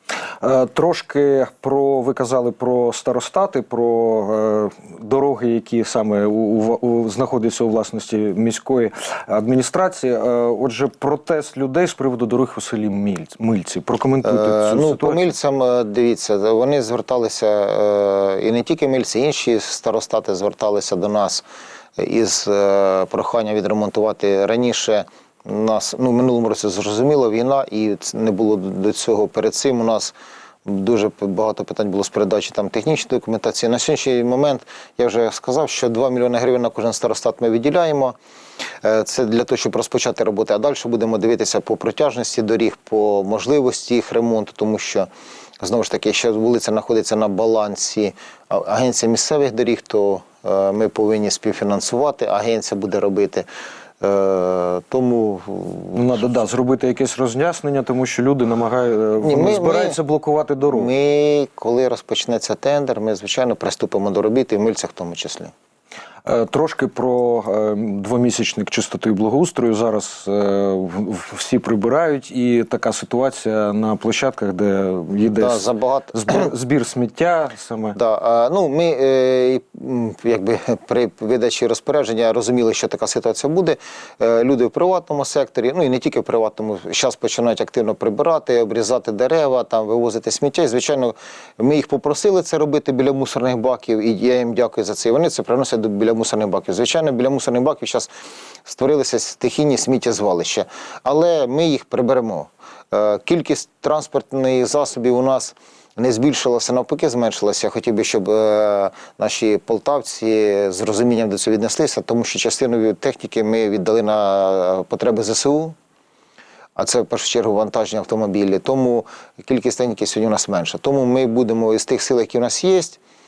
Е, Трошки про ви казали про старостати, про е, дороги, які саме у, у, у- знаходяться у власності міської адміністрації. Е, отже, протест людей з приводу дорог у селі Мильці. Прокоментуйте Е, цю ну, по ситуацію. мільцям, е, дивіться, вони зверталися, е, і не тільки мільці, інші старостати зверталися до нас із е, проханням відремонтувати раніше. Нас ну, в минулому році зрозуміло війна, і не було до цього. Перед цим у нас дуже багато питань було з передачі там технічної документації. На сьогоднішній момент я вже сказав, що 2 мільйони гривень на кожен старостат ми виділяємо. Е, Це для того, щоб розпочати роботи. А далі будемо дивитися по протяжності доріг, по можливості їх ремонту, тому що знову ж таки, якщо вулиця знаходиться на балансі агенції місцевих доріг, то е, ми повинні співфінансувати. Агенція буде робити. Е, Тому Ну, треба да, зробити якесь роз'яснення, тому що люди намагають Ні, ми- збираються ми- блокувати дорогу. ми, коли розпочнеться тендер, ми звичайно приступимо до робіт і в мильцях в тому числі. Е, Трошки про е, двомісячник чистоти і благоустрою. Зараз е, всі прибирають, і така ситуація на площадках, де йде Да, забагато. збір, збір сміття саме. Да, ну, ми якби при видачі розпорядження розуміли, що така ситуація буде. Люди в приватному секторі, ну і не тільки в приватному, зараз починають активно прибирати, обрізати дерева, там вивозити сміття. І, звичайно, ми їх попросили це робити біля мусорних баків, і я їм дякую за це. І вони це приносять до- біля мусорних баків. Звичайно, біля мусорних баків зараз створилися стихійні сміттєзвалища, але ми їх приберемо. Е, Кількість транспортних засобів у нас не збільшилося, навпаки, зменшилося. Я хотів би, щоб е, наші полтавці з розумінням до цього віднеслися, тому що частину техніки ми віддали на потреби ЗСУ. А це в першу чергу вантажні автомобілі. Тому кількість техніки сьогодні у нас менша. Тому ми будемо із тих сил, які у нас є, е,